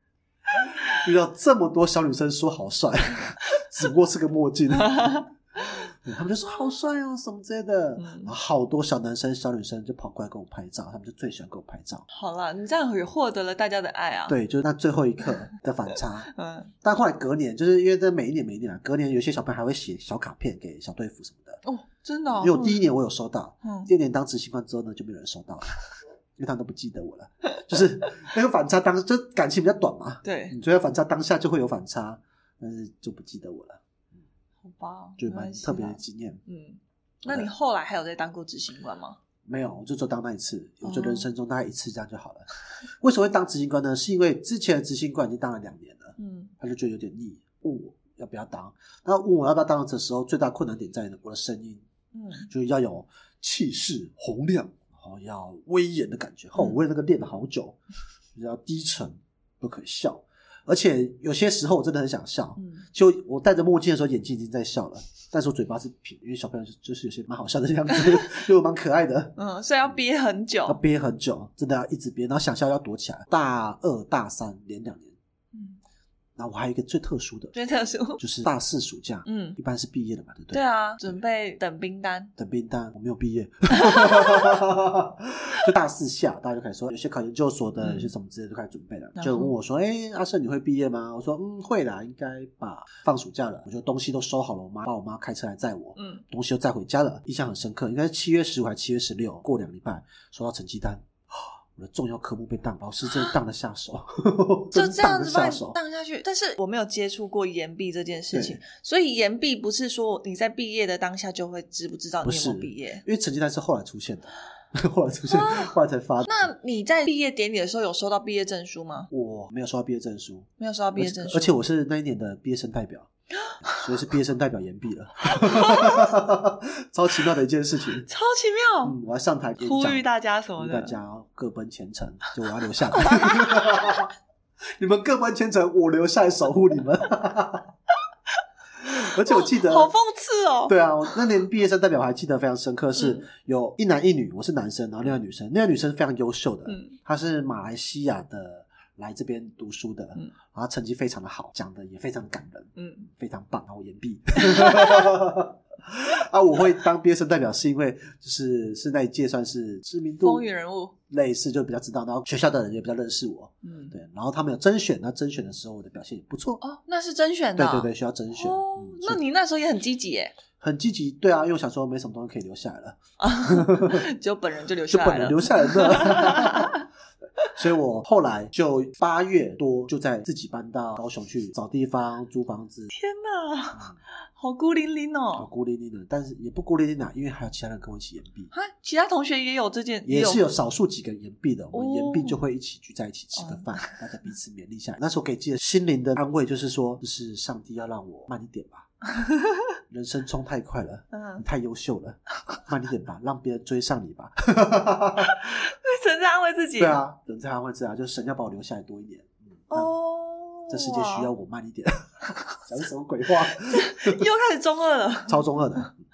遇到这么多小女生说好 帅，只不过是个墨镜。嗯他们就说好帅哦，什么之类的，嗯然后好多小男生、小女生就跑过来跟我拍照，他们就最喜欢跟我拍照。好啦，你这样也获得了大家的爱啊。，对，就是那最后一刻的反差。 嗯，但后来隔年，就是因为这每一年每一年啊，隔年有些小朋友还会写小卡片给小队服什么的，哦，真的哦，因为我第一年我有收到，嗯，第二年当执行官之后呢，就没有人收到了，因为他们都不记得我了。就是那个反差当，就感情比较短嘛，对，你觉得反差当下就会有反差，但是就不记得我了，好吧，就没蛮关系特别啦的经验。嗯，那你后来还有在当过执行官吗？没有，我就只有当那一次，我觉哦得人生中大概一次这样就好了。为什么会当执行官呢？是因为之前的执行官已经当了两年了，嗯，他就觉得有点腻，问我要不要当。那问我要不要当的时候，最大困难点在于我的声音嗯，就是要有气势洪亮，然后要威严的感觉。嗯哦，我为了那个练了好久，就是要低沉，不可笑。而且有些时候我真的很想笑，嗯，就我戴着墨镜的时候眼睛已经在笑了，但是我嘴巴是平，因为小朋友就就是有些蛮好笑的样子， 因为我蛮可爱的。嗯，所以要憋很要久。憋很久，真的要一直憋，然后想笑要躲起来。大二、大三连两年，嗯，那我还有一个最特殊的，最特殊，就是大四暑假，嗯，一般是毕业了嘛，对不对啊，准备等冰单，等兵单，我没有毕业， 就大四下，大家就开始说，有些考研究所的，嗯有些什么之类的就开始准备了，然后就问我说，哎、阿胜你会毕业吗？我说，嗯，会啦，应该吧，放暑假了，我就东西都收好了，我妈把我妈开车来载我，嗯，东西都载回家了，印象很深刻，应该是七月十五还是七月十六，过两礼拜收到成绩单。 我的重要科目被当，老师真的当得下 手，就真这当样得子把下你手。荡下去。但是我没有接触过延毕这件事情，所以延毕不是说你在毕业的当下就会知不知道不你有没有是毕业。因为成绩单是后来出现的， 后来出现，后来才发的。啊那你在毕业典礼的时候有收到毕业证书吗？我没有收到毕业证书，没有收到毕业证而书，且而且我是那一年的毕业生代表，所以是毕业生代表延毕 了， 超奇妙的一件事情。超奇妙，嗯，我要上台演讲呼吁大家什呼么吁大的，家哦各奔前程，就我要留下 来。你们各奔前程，我留下来守护你们。 而且我记得， 好讽刺哦。对啊，我那年毕业生代表我还记得非常深刻，是嗯有一男一女，我是男生，然后另外一个女生，那个女生非常优秀的，嗯她是马来西亚的来这边读书的，嗯然后成绩非常的好，讲的也非常感人，嗯，非常棒，然后我言毕。 啊，我会当毕业生代表是因为就是是那一届算是知名度风云人物，类似就比较知道，然后学校的人也比较认识我，嗯，对，然后他们有甄选，那甄选的时候我的表现也不错，哦，那是甄选的对啊，对对，需要甄选，哦嗯，那是你那时候也很积 极耶，很积极，对啊，因为我想说没什么东西可以留下来了。就本人就留就下来本人了，留下来 的。所以我后来就八月多就在自己搬到高雄去找地方租房子，天哪，嗯好孤零零好哦。孤零零的，但是也不孤零零啦，因为还有其他人跟我一起延毕，哈，其他同学也有这件，也是有少数几个延毕的，我们哦啊延毕就会一起聚在一起吃个饭，大家彼此勉励一下。那时候给自己的心灵的安慰就是说，就是上帝要让我慢一点 吧，人生冲太快了。你嗯，太优秀 了，慢一点吧，让别人追上你吧。曾在安慰自己，对，啊，人才安慰自啊，就是神要把我留下来多一点。嗯，哦，哦，这世界需要哇，我慢一 点。讲什么鬼话？ 又开始中二了。超中二的，